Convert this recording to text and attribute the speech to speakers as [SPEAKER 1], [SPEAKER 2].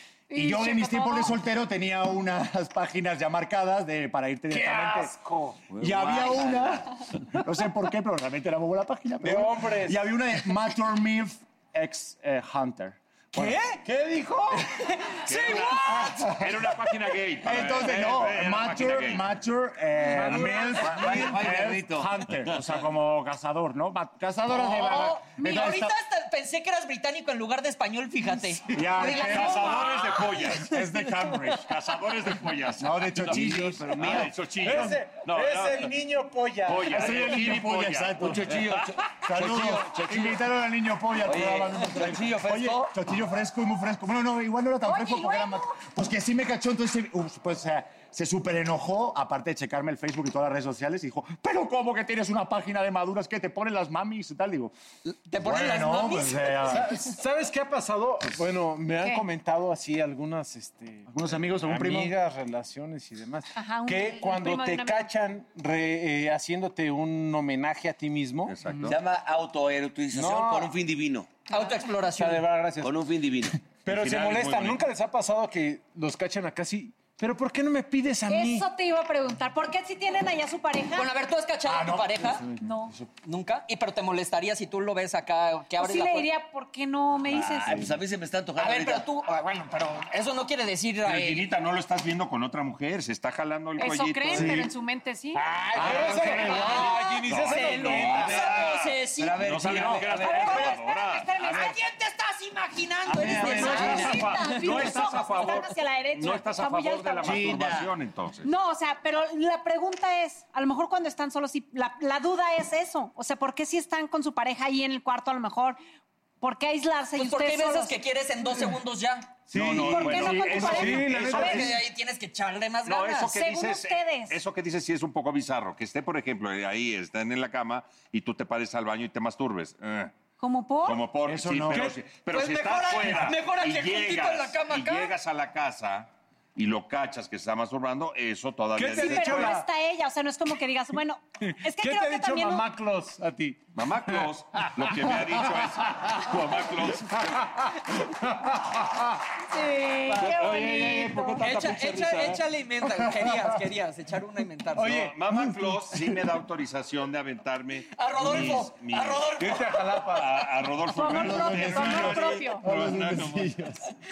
[SPEAKER 1] Y,
[SPEAKER 2] Y
[SPEAKER 1] yo
[SPEAKER 2] se
[SPEAKER 1] de mis
[SPEAKER 2] acabó.
[SPEAKER 1] tiempos de soltero tenía unas páginas ya marcadas de, para irte directamente.
[SPEAKER 3] asco!
[SPEAKER 1] Y había una, no sé por qué, pero realmente era muy buena página. pero
[SPEAKER 3] De
[SPEAKER 1] bueno.
[SPEAKER 3] hombres.
[SPEAKER 1] Y había una de Matter Myth ex eh, Hunter. Bueno,
[SPEAKER 3] ¿Qué dijo?
[SPEAKER 4] Era una página gay.
[SPEAKER 1] Entonces,
[SPEAKER 4] Era-
[SPEAKER 1] no,
[SPEAKER 4] era una página
[SPEAKER 1] mature,
[SPEAKER 4] gay.
[SPEAKER 1] mature, eh,
[SPEAKER 3] Madura.
[SPEAKER 1] males,
[SPEAKER 5] Vaya- vaya
[SPEAKER 1] males,
[SPEAKER 5] perrito.
[SPEAKER 1] hunter. O sea, como cazador, ¿no? Ma- Cazadoras de
[SPEAKER 6] Oh,
[SPEAKER 1] la...
[SPEAKER 6] mi-
[SPEAKER 1] Entonces,
[SPEAKER 6] ahorita
[SPEAKER 1] está-
[SPEAKER 6] hasta pensé que eras británico en lugar de español, fíjate.
[SPEAKER 1] Ya,
[SPEAKER 6] Oye,
[SPEAKER 1] qué
[SPEAKER 4] Cazadores de pollas.
[SPEAKER 1] Es de Cambridge.
[SPEAKER 4] Cazadores de pollas.
[SPEAKER 1] No, de chochillos. Ah,
[SPEAKER 4] Pero mira, de chochillos.
[SPEAKER 3] Ese,
[SPEAKER 4] No,
[SPEAKER 3] ese
[SPEAKER 4] no,
[SPEAKER 3] niño polla.
[SPEAKER 4] Polla.
[SPEAKER 1] Ese
[SPEAKER 4] de
[SPEAKER 1] era el niño polla,
[SPEAKER 4] gilipollas.
[SPEAKER 1] exacto. Un chochillo. Saludos. Invitaron al niño polla. al programa al mismo tiempo.
[SPEAKER 6] chochillo fresco.
[SPEAKER 1] Oye, chochillo fresco y muy fresco. Bueno, no, igual no era tan
[SPEAKER 2] Oye,
[SPEAKER 1] fresco
[SPEAKER 2] ¿y
[SPEAKER 1] porque era más...
[SPEAKER 2] luego?
[SPEAKER 1] Pues que sí me cachó, entonces se- ups, pues, o sea, se súper enojó, aparte de checarme el Facebook y todas las redes sociales, y dijo, pero ¿cómo que tienes una página de maduras que te ponen las mamis y tal? Digo,
[SPEAKER 6] ¿Te ponen las
[SPEAKER 1] bueno,
[SPEAKER 6] mamis?
[SPEAKER 1] pues, eh,
[SPEAKER 3] ¿Sabes qué ha pasado?
[SPEAKER 4] Pues,
[SPEAKER 3] Bueno, me han
[SPEAKER 2] ¿Qué?
[SPEAKER 3] comentado así algunas este,
[SPEAKER 1] algunos amigos, algún primo.
[SPEAKER 3] amigas, relaciones y demás,
[SPEAKER 2] Ajá, un-
[SPEAKER 3] que
[SPEAKER 2] un
[SPEAKER 3] cuando
[SPEAKER 2] primo de
[SPEAKER 3] te
[SPEAKER 2] una amiga.
[SPEAKER 3] cachan re- eh, haciéndote un homenaje a ti mismo,
[SPEAKER 5] Se llama autoerotización
[SPEAKER 3] No.
[SPEAKER 5] con un fin divino.
[SPEAKER 3] o sea, de
[SPEAKER 6] Autoexploración.
[SPEAKER 3] verdad, gracias.
[SPEAKER 5] Con un fin divino.
[SPEAKER 3] Pero se
[SPEAKER 4] final es muy
[SPEAKER 3] molestan.
[SPEAKER 4] bonito.
[SPEAKER 3] Nunca les ha pasado que los cachan acá así. ¿Pero por qué no me pides a mí?
[SPEAKER 2] Eso te iba a preguntar. ¿Por qué si tienen allá su pareja?
[SPEAKER 6] Bueno, a ver, ¿tú has cachado a tu pareja?
[SPEAKER 2] no.
[SPEAKER 6] Nunca. Y pero te molestaría si tú lo ves acá, que
[SPEAKER 2] Yo
[SPEAKER 6] abres
[SPEAKER 2] sí
[SPEAKER 6] la
[SPEAKER 2] le
[SPEAKER 6] puerta.
[SPEAKER 2] diría, ¿por qué no me dices?
[SPEAKER 5] Ay, pues a mí se me está antojando.
[SPEAKER 6] A ver, pero
[SPEAKER 5] ahorita.
[SPEAKER 6] tú, ah, bueno, pero eso no quiere decir.
[SPEAKER 4] Pero
[SPEAKER 6] eh,
[SPEAKER 4] Ginita, no lo estás viendo con otra mujer. Se está jalando el
[SPEAKER 2] Eso
[SPEAKER 4] cuellito.
[SPEAKER 2] creen, pero en su mente sí.
[SPEAKER 3] Ay, pero eso no- Ay, Ginny, eso
[SPEAKER 6] se
[SPEAKER 3] no-
[SPEAKER 6] nota, Ceci.
[SPEAKER 5] Pero a ver,
[SPEAKER 4] No sabíamos que
[SPEAKER 5] a
[SPEAKER 4] eras
[SPEAKER 5] ver,
[SPEAKER 4] tan
[SPEAKER 5] a ver,
[SPEAKER 4] conservadora.
[SPEAKER 2] espérame,
[SPEAKER 4] A ver,
[SPEAKER 6] ¿A quién te estás imaginando? Eres
[SPEAKER 5] a
[SPEAKER 6] de
[SPEAKER 5] ver,
[SPEAKER 4] no
[SPEAKER 6] madre.
[SPEAKER 4] estás a fa-
[SPEAKER 2] Ginita,
[SPEAKER 4] No
[SPEAKER 2] mis
[SPEAKER 4] estás a
[SPEAKER 2] ojos
[SPEAKER 4] favor.
[SPEAKER 2] están hacia la derecha.
[SPEAKER 4] No estás a
[SPEAKER 2] Está muy
[SPEAKER 4] favor de la
[SPEAKER 2] alto.
[SPEAKER 4] masturbación, entonces.
[SPEAKER 2] No, o sea, pero la pregunta es, a lo mejor cuando están solos, sí, la, la duda es eso. O sea, ¿por qué si están con su pareja ahí en el cuarto a lo mejor? ¿Por qué aislarse
[SPEAKER 6] Pues
[SPEAKER 2] y
[SPEAKER 6] porque hay
[SPEAKER 2] ustedes solos?
[SPEAKER 6] veces que quieres en dos segundos ya.
[SPEAKER 4] No, no,
[SPEAKER 2] ¿Por qué
[SPEAKER 4] bueno,
[SPEAKER 2] no con tu
[SPEAKER 4] eso sí,
[SPEAKER 2] pareja?
[SPEAKER 4] eso
[SPEAKER 2] A
[SPEAKER 6] Porque
[SPEAKER 2] ver,
[SPEAKER 4] sí.
[SPEAKER 6] de ahí tienes que echarle más
[SPEAKER 4] No,
[SPEAKER 6] ganas.
[SPEAKER 4] eso que
[SPEAKER 2] Según
[SPEAKER 4] dices, eh.
[SPEAKER 2] ustedes.
[SPEAKER 4] eso que dices sí es un poco bizarro, que esté, por ejemplo, ahí están en la cama y tú te pares al baño y te masturbes. Eh,
[SPEAKER 2] ¿Cómo por?
[SPEAKER 4] Como por
[SPEAKER 1] Eso
[SPEAKER 4] sí,
[SPEAKER 1] no.
[SPEAKER 4] pero,
[SPEAKER 1] ¿Qué?
[SPEAKER 4] si- pero
[SPEAKER 6] Pues
[SPEAKER 4] si
[SPEAKER 6] mejor
[SPEAKER 4] estás
[SPEAKER 6] a-
[SPEAKER 4] fuera
[SPEAKER 6] mejor a
[SPEAKER 4] y
[SPEAKER 6] que juntito
[SPEAKER 4] llegas,
[SPEAKER 6] en la cama
[SPEAKER 4] y
[SPEAKER 6] acá.
[SPEAKER 4] llegas a la casa y lo cachas que se está masturbando, eso todavía
[SPEAKER 3] ¿Qué
[SPEAKER 2] Sí,
[SPEAKER 3] te De
[SPEAKER 4] dices,
[SPEAKER 3] hecho,
[SPEAKER 2] pero no
[SPEAKER 3] la-
[SPEAKER 2] está ella. O sea, no es como que digas, bueno, es que
[SPEAKER 3] ¿Qué te
[SPEAKER 2] creo
[SPEAKER 3] ha
[SPEAKER 2] que
[SPEAKER 3] dicho
[SPEAKER 2] también...
[SPEAKER 3] mamá Claus a ti?
[SPEAKER 4] Mamá Claus, lo que me ha dicho es, mamá Claus,
[SPEAKER 2] Sí, qué bonito.
[SPEAKER 6] Echa- echa-
[SPEAKER 3] eh?
[SPEAKER 6] échale y inventa. Querías, querías, echar una y inventarse.
[SPEAKER 4] no, mamá Claus sí me da autorización de aventarme
[SPEAKER 6] a Rodolfo,
[SPEAKER 4] mis- mis-
[SPEAKER 6] a Rodolfo.
[SPEAKER 3] Irte a Jalapa.
[SPEAKER 4] a, a Rodolfo
[SPEAKER 2] Por amor
[SPEAKER 4] Hernández
[SPEAKER 2] propio,
[SPEAKER 4] de
[SPEAKER 2] por amor
[SPEAKER 4] Quiñones.
[SPEAKER 2] propio.
[SPEAKER 4] Por los nanomos.